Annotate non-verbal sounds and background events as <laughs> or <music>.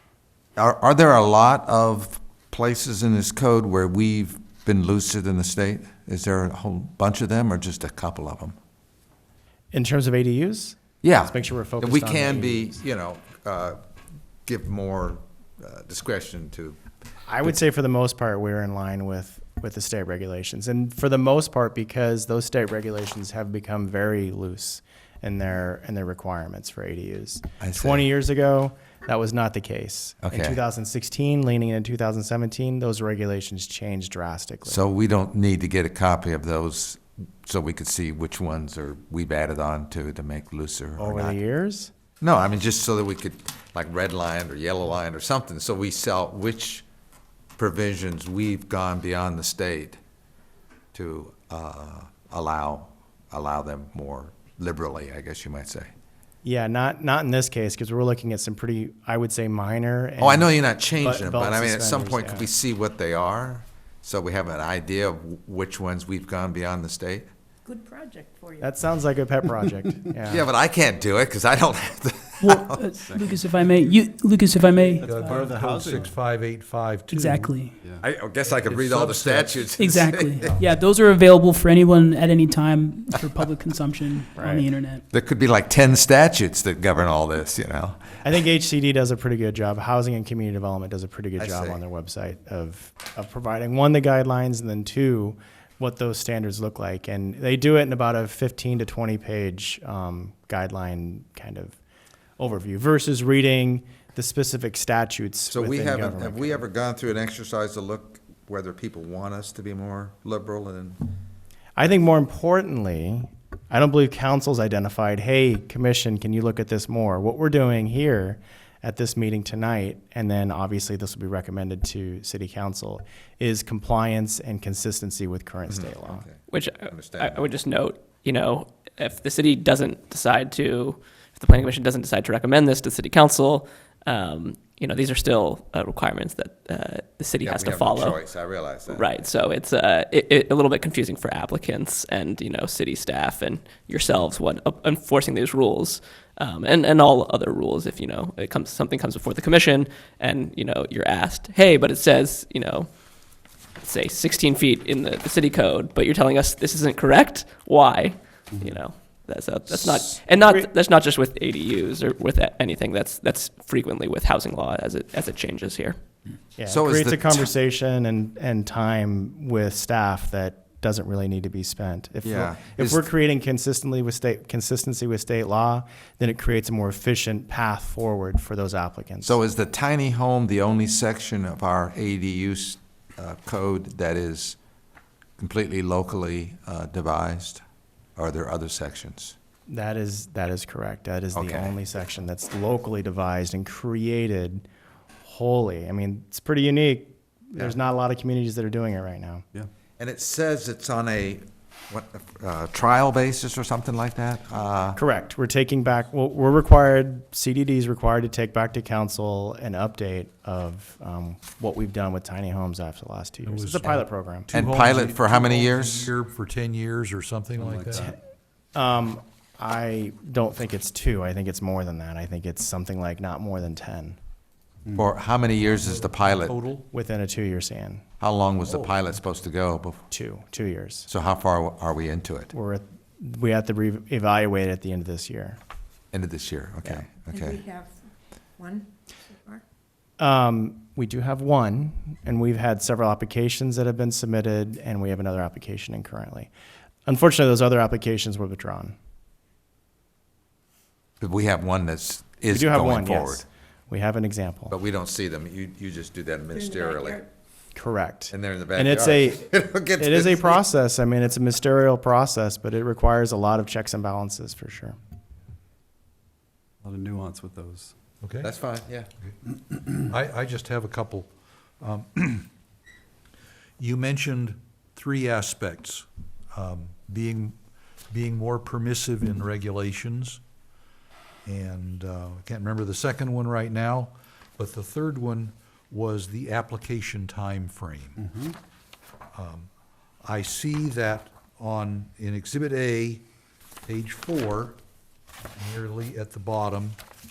Are, are there a lot of places in this code where we've been looser than the state? Is there a whole bunch of them or just a couple of them? In terms of ADUs? Yeah. Let's make sure we're focused We on can the- be, you know, uh, give more uh, discretion to, I would say for the most part, we're in line with, with the state regulations. And for the most part, because those state regulations have become very loose in their, in their requirements for ADUs. I see. 20 years ago, that was not the case. Okay. In 2016, leaning into 2017, those regulations changed drastically. so we don't need to get a copy of those so we could see which ones are, we've added on to to make looser or Over not. the years, No, I mean, just so that we could, like, red line or yellow line or something, so we sell which provisions we've gone beyond the state to, uh, allow, allow them more liberally, I guess you might say. yeah, not, not in this case, because we're looking at some pretty, I would say, minor. Oh, I know you're not But- changing them, but belt I mean, at some suspenders, point, could yeah. we see what they are? So we have an idea of wh- which ones we've gone beyond the state? Good project for you. That sounds like a pet <laughs> project, Yeah, but I can't do it, because I don't have the. Well, uh, Lucas, if I may, you, Lucas, if I may, Part of the housing. Six, five, eight, five, two. exactly, I I guess I could read all the statutes. and say- exactly. Yeah, those are available for anyone at any time for public consumption on Right. the internet. There could be like ten statutes that govern all this, you know? I think HCD does a pretty good job. Housing and Community Development does a pretty good I job see. on their website of, of providing one, the guidelines, and then two, what those standards look like. And they do it in about a 15 to 20 page um, guideline kind of overview versus reading the specific statutes. So we within haven't, have government. we ever gone through an exercise to look whether people want us to be more liberal and? I think more importantly, I don't believe council's identified, hey, commission, can you look at this more? What we're doing here at this meeting tonight, and then obviously this will be recommended to city council, is compliance and consistency with current Mm-hmm. state law. Which I- I, Understand. I would just note, you know, if the city doesn't decide to, if the planning commission doesn't decide to recommend this to city council, um, you know, these are still uh, requirements that uh, the city Yeah, has we to have no follow. Choice, I realize that. Right, so it's uh, it, it, a little bit confusing for applicants and you know city staff and yourselves when uh, enforcing these rules, um, and and all other rules. If you know it comes something comes before the commission, and you know you're asked, hey, but it says you know say 16 feet in the, the city code, but you're telling us this isn't correct. Why? You know, that's a, that's not and not that's not just with ADUs or with a- anything. That's that's frequently with housing law as it as it changes here. Yeah, it So is creates the a ti- conversation and, and time with staff that doesn't really need to be spent. If Yeah. we're, if Is- we're creating consistently with state consistency with state law, then it creates a more efficient path forward for those applicants. So is the tiny home the only section of our ADU uh, code that is completely locally uh, devised? Are there other sections? That is, that is correct. That is Okay. the only section that's locally devised and created wholly. I mean, it's pretty unique. There's not a lot of communities that are doing it right now. And it says it's on a, what, uh, trial basis or something like that? Uh, Correct. We're taking back, well, we're required, CDD is required to take back to council an update of um, what we've done with tiny homes after the last two years. It's a pilot program. Two And homes pilot a- for how two many homes a years? year for ten years or something like that. Um, I don't think it's two. I think it's more than that. I think it's something like not more than 10 Or how many years is the pilot? Total? within a two-year span. How long Oh. was the pilot supposed to go? bef- Two, two years. So how far are we into it? we're at, we have to re- evaluate at the end of this year. End of this year, okay, And we okay. have one so far. Um, we do have one, and we've had several applications that have been submitted, and we have another application in currently. Unfortunately, those other applications were withdrawn. But we have one that's, We is do have going one, forward. Oh. yes. We have an example. But we don't see them, you, you just do that They're in the ministerially. backyard. Correct. And they're in the And it's a, <laughs> it is a process. I mean, it's a ministerial process, but it requires a lot of checks and balances for sure. A lot of nuance with those. Okay. That's fine, yeah. I, I just have a couple. Um, <clears throat> You mentioned three aspects, um, being, being more permissive in regulations, and uh, I can't remember the second one right now, but the third one was the application timeframe. Um, I see that on, in Exhibit A, page four, nearly at the bottom,